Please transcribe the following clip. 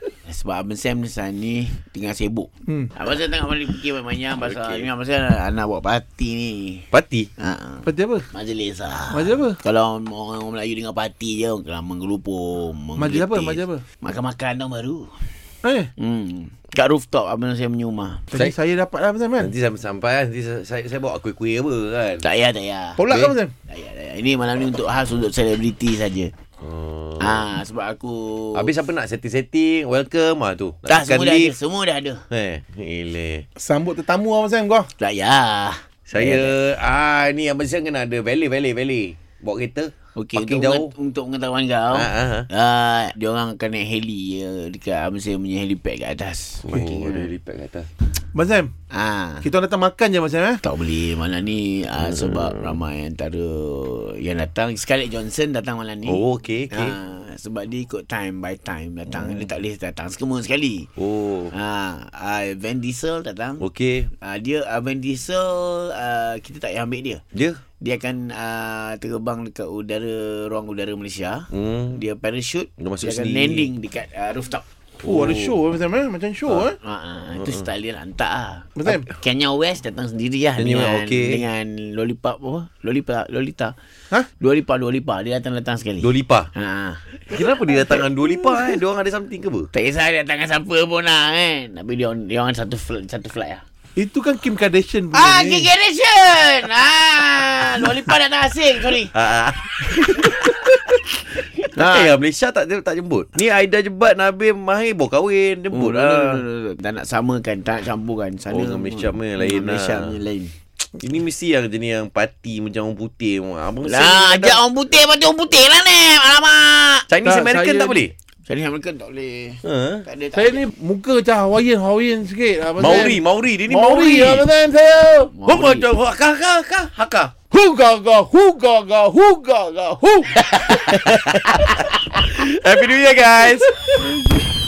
Sebab Abang Sam ni sekarang ni tengah sibuk. Hmm. Abang Sam tengah balik fikir banyak-banyak pasal okay. ni Abang Sam nak, nak buat parti ni. Parti. Ha. Seperti apa? Majlis lah. Majlis apa? Kalau orang, orang Melayu dengar parti je, orang kelam menggelupur, Majlis apa? Majlis apa? Makan-makan tau baru. Eh Hmm. Kat rooftop Abang Sam punya rumah. Tadi saya, saya dapat lah Abang Sam kan Nanti sampai sampai kan, nanti saya, saya, saya bawa kuih-kuih apa kan. Tak payah, tak payah. Tolak Okey. kan Abang Sam? Tak payah, tak payah. Ini malam ni untuk khas untuk selebriti saja. Oh. Ah, sebab aku Habis siapa nak setting-setting, welcome ah tu. Nak dah tekan semua dah ada, lift. semua dah ada. Lah, Eh, eleh. Sambut tetamu Abang Sam kau Tak payah. Saya ah ni abang Sam kena ada valet valet valet. Bawa kereta. Okey, Makin untuk, jauh. jauh. untuk pengetahuan kau, Ha, ha, ha. ah, dia orang akan naik heli uh, dekat Abang Sam punya helipad kat atas. ya. Oh, ada lipat kat atas. Abang Sam Ah. Kita orang datang makan je Abang Sam eh Tak boleh malam ni uh, sebab ramai antara yang datang. Scarlett Johnson datang malam ni. Oh, okey, okey. Ah, sebab dia ikut time by time datang. Dia tak boleh datang semua sekali. Oh. Ah, ah, Van Diesel datang. Okey. Uh, dia uh, Van Diesel uh, kita tak payah ambil dia. Dia. Dia akan uh, terbang dekat udara ruang udara Malaysia. Hmm. Dia parachute, Dia masuk dia akan sendiri. landing dekat uh, rooftop. Oh, ada show Abang Sam eh Macam show eh Ha ah, ah, Hmm. itu style dia lah, hantar ah. Betul. Kenya West datang sendiri lah Kanye dengan West, okey. dengan lollipop apa? Lollipop Lolita. Hah? Lollipop Lollipop dia datang datang sekali. Dua lipa. Ha. ah. Kenapa dia datang dengan dua lipa eh? Dia orang ada something ke apa? Tak kisah dia datang dengan siapa pun lah kan. Tapi dia orang- dia orang satu flight satu flight lah. Itu kan Kim Kardashian punya Ah, ni. Generation. Ah, Lollipop datang asing. Sorry. Ha. Ah. Ha. Eh, Malaysia tak tak jemput. Ni Aida jebat Nabil Mahir bawa kahwin jemput Oh, no, no, lah. no, no, no. Tak nak samakan, tak nak campurkan. Oh, Sana dengan Malaysia punya lain Dengan Malaysia lah. punya lain. Ini mesti yang jenis yang parti macam orang putih. Abang Lah, ajak orang putih, pasti orang putih lah ni. Alamak. Chinese Tak, American saya- tak boleh. Jadi American tak boleh. Ha. Tak ada, tak Saya ada. ni muka macam Hawaiian Hawaiian sikit Abang Maori, Sam. Maori. Dia ni Maori Maori. kan? lah, Abang Sam saya Maori. Kau macam haka haka haka haka. Huga ga huga ga huga ga hu Happy New Year guys.